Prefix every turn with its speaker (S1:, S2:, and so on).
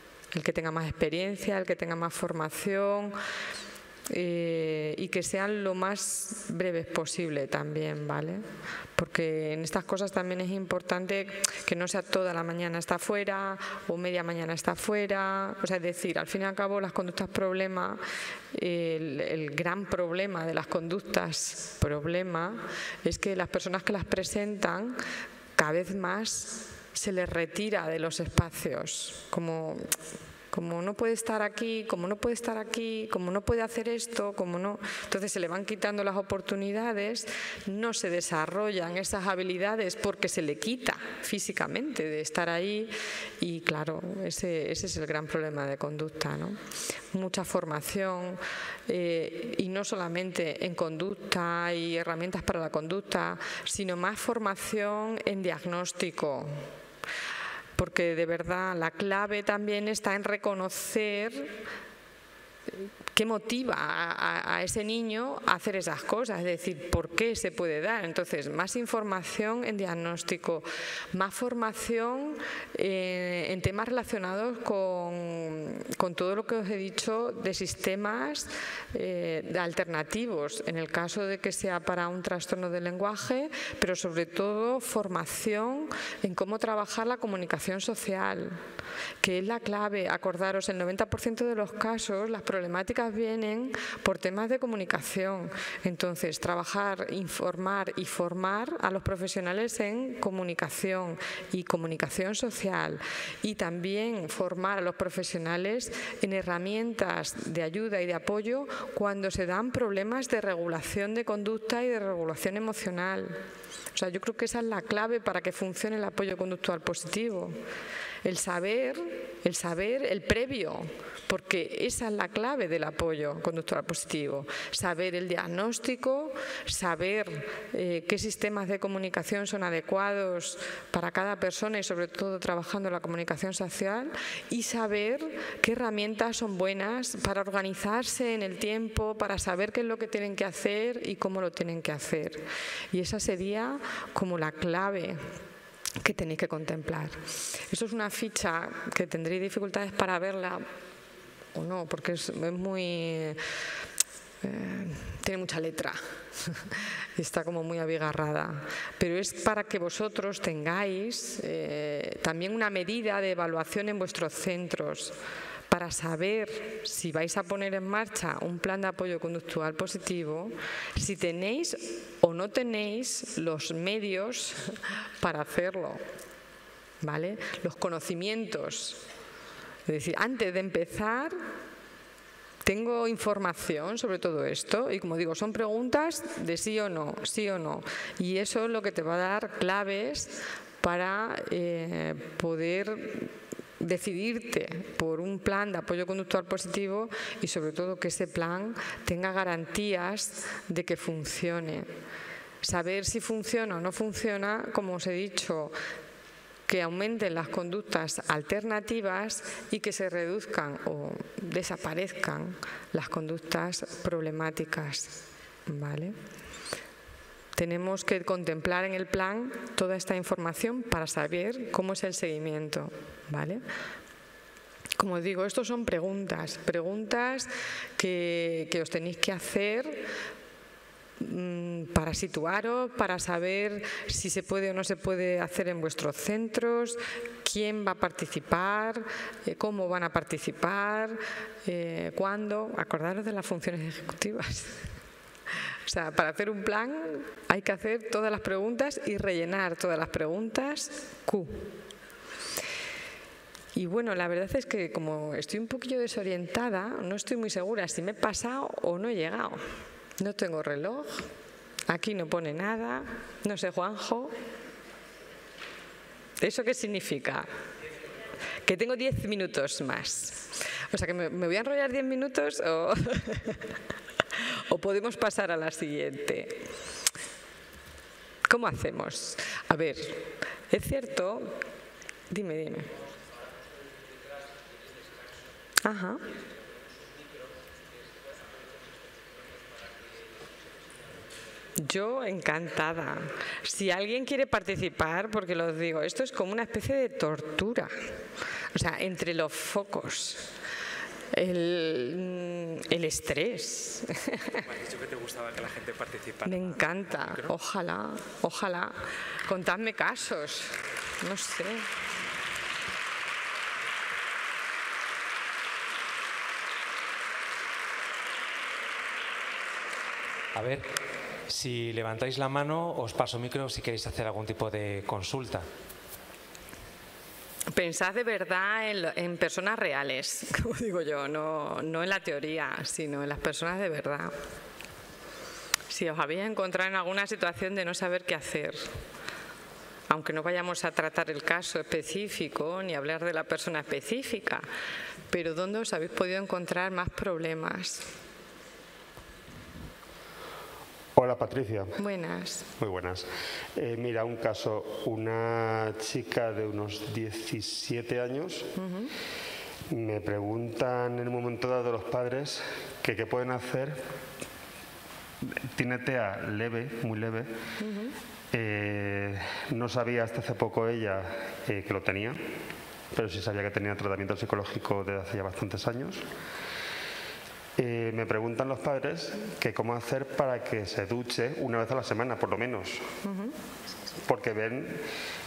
S1: El que tenga más experiencia, el que tenga más formación, eh, y que sean lo más breves posible también, ¿vale? Porque en estas cosas también es importante que no sea toda la mañana está fuera o media mañana está fuera. O sea, es decir, al fin y al cabo las conductas problema, el, el gran problema de las conductas problema es que las personas que las presentan cada vez más se les retira de los espacios, como como no puede estar aquí, como no puede estar aquí, como no puede hacer esto, como no. Entonces se le van quitando las oportunidades, no se desarrollan esas habilidades porque se le quita físicamente de estar ahí y claro, ese, es el gran problema de conducta. ¿no? Mucha formación eh, y no solamente en conducta y herramientas para la conducta, sino más formación en diagnóstico porque de verdad la clave también está en reconocer qué motiva a, ese niño a hacer esas cosas, es decir, por qué se puede dar. Entonces, más información en diagnóstico, más formación eh, en temas relacionados con, todo lo que os he dicho de sistemas eh, alternativos, en el caso de que sea para un trastorno del lenguaje, pero sobre todo formación en cómo trabajar la comunicación social, que es la clave. Acordaros, el 90% de los casos, las problemáticas vienen por temas de comunicación. Entonces, trabajar, informar y formar a los profesionales en comunicación y comunicación social y también formar a los profesionales en herramientas de ayuda y de apoyo cuando se dan problemas de regulación de conducta y de regulación emocional. O sea, yo creo que esa es la clave para que funcione el apoyo conductual positivo. El saber, el saber, el previo, porque esa es la clave del apoyo conductual positivo. Saber el diagnóstico, saber eh, qué sistemas de comunicación son adecuados para cada persona y sobre todo trabajando la comunicación social y saber qué herramientas son buenas para organizarse en el tiempo, para saber qué es lo que tienen que hacer y cómo lo tienen que hacer. Y esa sería como la clave que tenéis que contemplar. Esto es una ficha que tendréis dificultades para verla o no, porque es, muy... Eh, tiene mucha letra y está como muy abigarrada. Pero es para que vosotros tengáis eh, también una medida de evaluación en vuestros centros para saber si vais a poner en marcha un plan de apoyo conductual positivo, si tenéis o no tenéis los medios para hacerlo, ¿vale? Los conocimientos. Es decir, antes de empezar, tengo información sobre todo esto y como digo, son preguntas de sí o no, sí o no. Y eso es lo que te va a dar claves para eh, poder decidirte por un plan de apoyo conductual positivo y sobre todo que ese plan tenga garantías de que funcione. Saber si funciona o no funciona, como os he dicho, que aumenten las conductas alternativas y que se reduzcan o desaparezcan las conductas problemáticas. ¿Vale? Tenemos que contemplar en el plan toda esta información para saber cómo es el seguimiento, ¿vale? Como digo, estos son preguntas, preguntas que, os tenéis que hacer mm, para situaros, para saber si se puede o no se puede hacer en vuestros centros, quién va a participar, eh, cómo van a participar, eh, cuándo. Acordaros de las funciones ejecutivas. O sea, para hacer un plan hay que hacer todas las preguntas y rellenar todas las preguntas Q. Y bueno, la verdad es que como estoy un poquillo desorientada, no estoy muy segura si me he pasado o no he llegado. No tengo reloj, aquí no pone nada, no sé, Juanjo. ¿Eso qué significa? Que tengo diez minutos más. O sea, que me, voy a enrollar diez minutos o, o podemos pasar a la siguiente. ¿Cómo hacemos? A ver, es cierto, dime, dime. Ajá. Yo encantada. Si alguien quiere participar, porque lo digo, esto es como una especie de tortura. O sea, entre los focos. El, el estrés.
S2: Me has dicho que te gustaba que la gente participara.
S1: Me encanta. Ojalá, ojalá. Contadme casos. No sé.
S2: A ver, si levantáis la mano, os paso micro si queréis hacer algún tipo de consulta.
S1: Pensad de verdad en, personas reales, como digo yo, no, no en la teoría, sino en las personas de verdad. Si os habéis encontrado en alguna situación de no saber qué hacer, aunque no vayamos a tratar el caso específico ni hablar de la persona específica, pero ¿dónde os habéis podido encontrar más problemas?
S3: Hola Patricia.
S1: Buenas.
S3: Muy buenas. Eh, mira, un caso, una chica de unos 17 años me preguntan en un momento dado los padres que qué pueden hacer. Tiene TEA leve, muy leve. Eh, no sabía hasta hace poco ella eh, que lo tenía, pero sí sabía que tenía tratamiento psicológico desde hace ya bastantes años. Eh, me preguntan los padres que cómo hacer para que se duche una vez a la semana, por lo menos. Porque ven